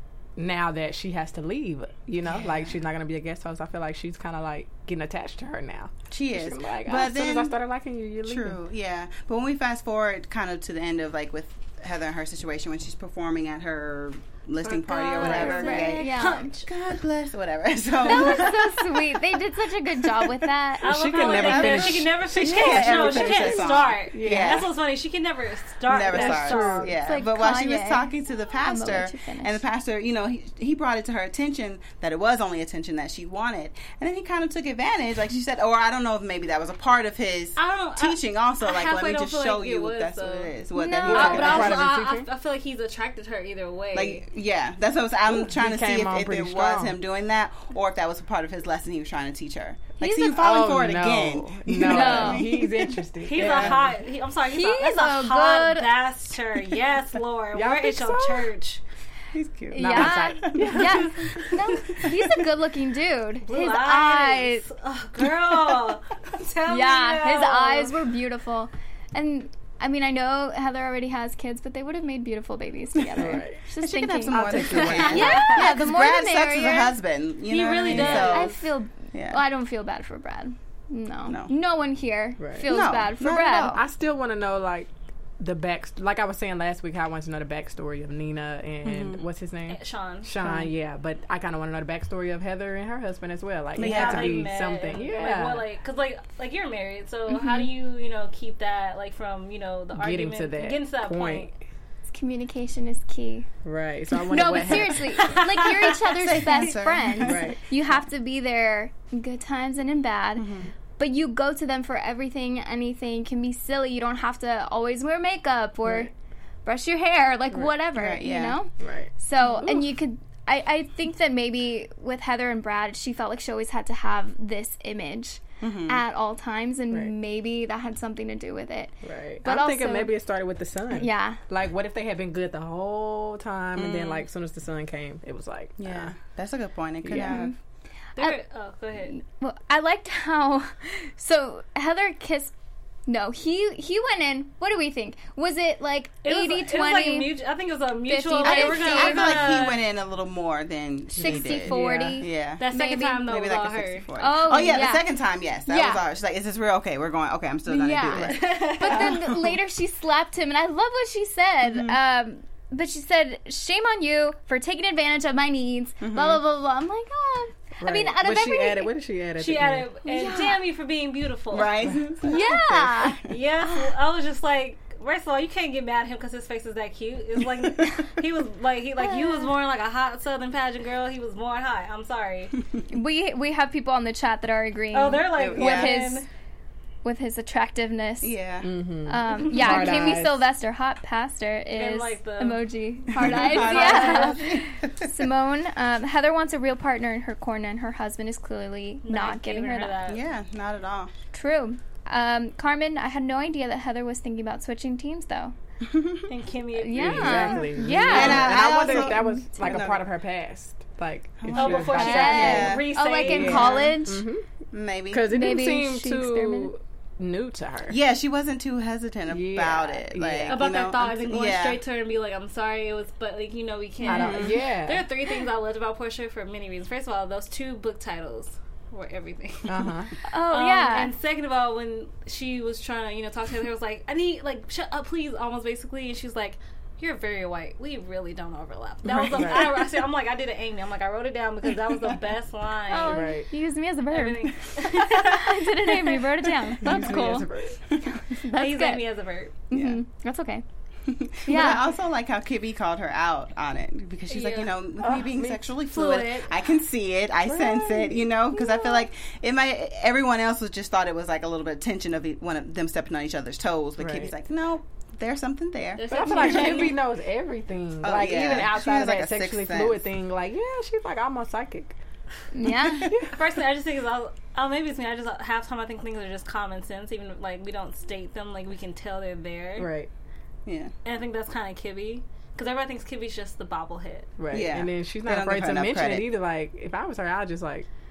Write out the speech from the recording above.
now that she has to leave. You know, like she's not gonna be a guest host. I feel like she's kind of like getting attached to her now. She She's is, gonna be like, oh, but as soon as I then started liking you, you're leaving. true, yeah. But when we fast forward kind of to the end of like with Heather and her situation when she's performing at her listing party or whatever. Right, okay. Yeah. God bless, whatever. So That was so sweet. They did such a good job with that. I love could how never it ended. finish- She can never. She she can't. can't no, ever she finish can't that song. start. Yeah. that's what's funny. She can never start. Never that starts. song. Yeah. like but while she was Kanye. talking to the I'ma let pastor, you finish. and the pastor, you know, he, he brought it to her attention that it was only attention that she wanted. And then he kind of took advantage, like she said, or I don't know if maybe that was a part of his I don't. I- teaching also, I like, let halfway me don't just feel show like it you was, that's what though. it is. What that No. he was Oh, talking but about. Part also, of his I, teaching? I, I feel like he's attracted her either way. Like yeah, that's what I was, I'm trying to see came on if, if pretty it was strong. him doing that or if that was a part of his lesson he was trying to teach her. Like, He's see, a- you falling Oh, for it no. again. You No, know what I mean? he's interested. He's Yeah. a hot. He, I'm sorry. He's, a, He's that's a, a hot good- bastard. Yes, Lord. Y'all Where think is your so? church? He's cute. No, yeah. I'm sorry. yeah. No, he's a good looking dude. Blue his eyes. Oh, girl. Oh, Tell Yeah, me his no. eyes were beautiful. And I mean, I know Heather already has kids, but they would have made beautiful babies together. Right. Just She thinking. could have some I'll more. take than your she word. wants. yeah, Yeah, the because more the Brad sucks as merrier. a husband. You He know what I really mean? does. So- I feel. Yeah. Well, I don't feel bad for Brad. No, No. no, one here Right. feels No, bad for not at all. Brad. I still want to know like the back. Like I was saying last week, how I wanted to know the backstory of Nina and what's his name. Sean. Sean, yeah, but I kind of want to know the backstory of Heather and her husband as well. Like, it Yeah, had to they be met. something. Like, Yeah. what, like, cause like, like you're married, so how do you, you know, keep that like from, you know, the Getting argument, to that, getting to that point. point? Communication is key. Right. So I want to No, but seriously, like you're each other's best answer. friends. Right. You have to be there in good times and in bad. Mm-hmm. But you go to them for everything, anything. It can be silly. You don't have to always wear makeup or Right. brush your hair, like whatever, Right, yeah. you know? Right. So, and you could, I, I think that maybe with Heather and Brad, she felt like she always had to have this image at all times, and Right. maybe that had something to do with it. Right. But I'm thinking also- maybe it started with the sun. Yeah. Like, what if they had been good the whole time, and then like, as soon as the sun came, it was like, uh, Yeah, yeah, that's a good point. It could Yeah. have. There, oh, go ahead. Well, I liked how. So Heather kissed. No, he he went in. What do we think? Was it like It was, 80, it was like 20, mutual, I think it was a 50, mutual. like, I we're didn't gonna, see I it. we're feel like he gonna- went in a little more than she 60, did. 40? Yeah. That second Maybe- time though Maybe was like all the 60, her. 40. Oh, Oh, yeah, yeah. the second time, yes. That Yeah. was all. She's like, is this real? Okay, we're going. Okay, I'm still going to Yeah. do it. But then later she slapped him, and I love what she said. Um, but she said, "Shame on you for taking advantage of my needs." Blah blah blah blah. I'm like, oh. I mean, Right. out of but every she added, what did she add? At She the end? added, and damn you for being beautiful. Right? yeah, Yeah, I was just like, first of all, you can't get mad at him because his face is that cute. It's like he was like he like you was born like a hot Southern pageant girl. He was born hot. I'm sorry. we we have people on the chat that are agreeing. Oh, they're like with Yeah. his with his attractiveness. yeah. Mm. Um, yeah, Hard Kimmy eyes. Sylvester, hot pastor, is like, the- emoji hard eyes. Hard yeah. Simone, um, Heather wants a real partner in her corner, and her husband is clearly not, giving her that. Yeah, not at all. True. Um, Carmen, I had no idea that Heather was thinking about switching teams, though. And Kimmy, Yeah. Exactly. Yeah. And And I- I, I wonder also- if that was like No. a part of her past, like if Oh, she was before bisexual. she got Yeah. married. Oh, like in Yeah. college? Mm-hmm. Mm-hmm. Maybe. Because it Maybe didn't she seem too experimented. new to her. Yeah, she wasn't too hesitant Yeah, about it. yeah. Like, about you their know, thoughts and going yeah. straight to her and be like, I'm sorry, it was, but like you know we I can't. don't, yeah. There are three things I loved about Portia for many reasons. First of all, those two book titles were everything. uh-huh. Oh, Um, yeah. And second of all, when she was trying to, you know, talk to her, was like, I need, like, shut up, please, almost basically. And she's like, you're very white. We really don't overlap. That was the, I, I said, I'm like, I did an aim. I'm like, I wrote it down because that was the best line. oh, Right. you used me as a verb. Everything. Oh, I didn't name you, wrote it down. That's cool. Yes, right. That's He's good. like me as a verb. Mhm. That's okay. Yeah. Yeah. I also like how Kibby called her out on it because she's like, Yeah. you know, with me being sexually fluid, Fluid. I can see it, I sense it, you know, because I feel like it might. Everyone else was just thought it was like a little bit of tension of e- one of them stepping on each other's toes, but Right. Kibby's like, no. there's something there. There's But I feel like Envy knows everything. Oh, like yeah. even She outside has, of like, that a sixth sexually sense. fluid thing, like yeah, she's like I'm a psychic. Yeah. Personally, I just think it's all. Oh, maybe it's me. I just half time I think things are just common sense. Even if, like we don't state them, like we can tell they're there. Right. Yeah. And I think that's kind of kibby because everybody thinks kibby's just the bobblehead. Right. Yeah. And then she's They don't not give afraid her to enough mention credit. it either. Like if I was her, I'd just like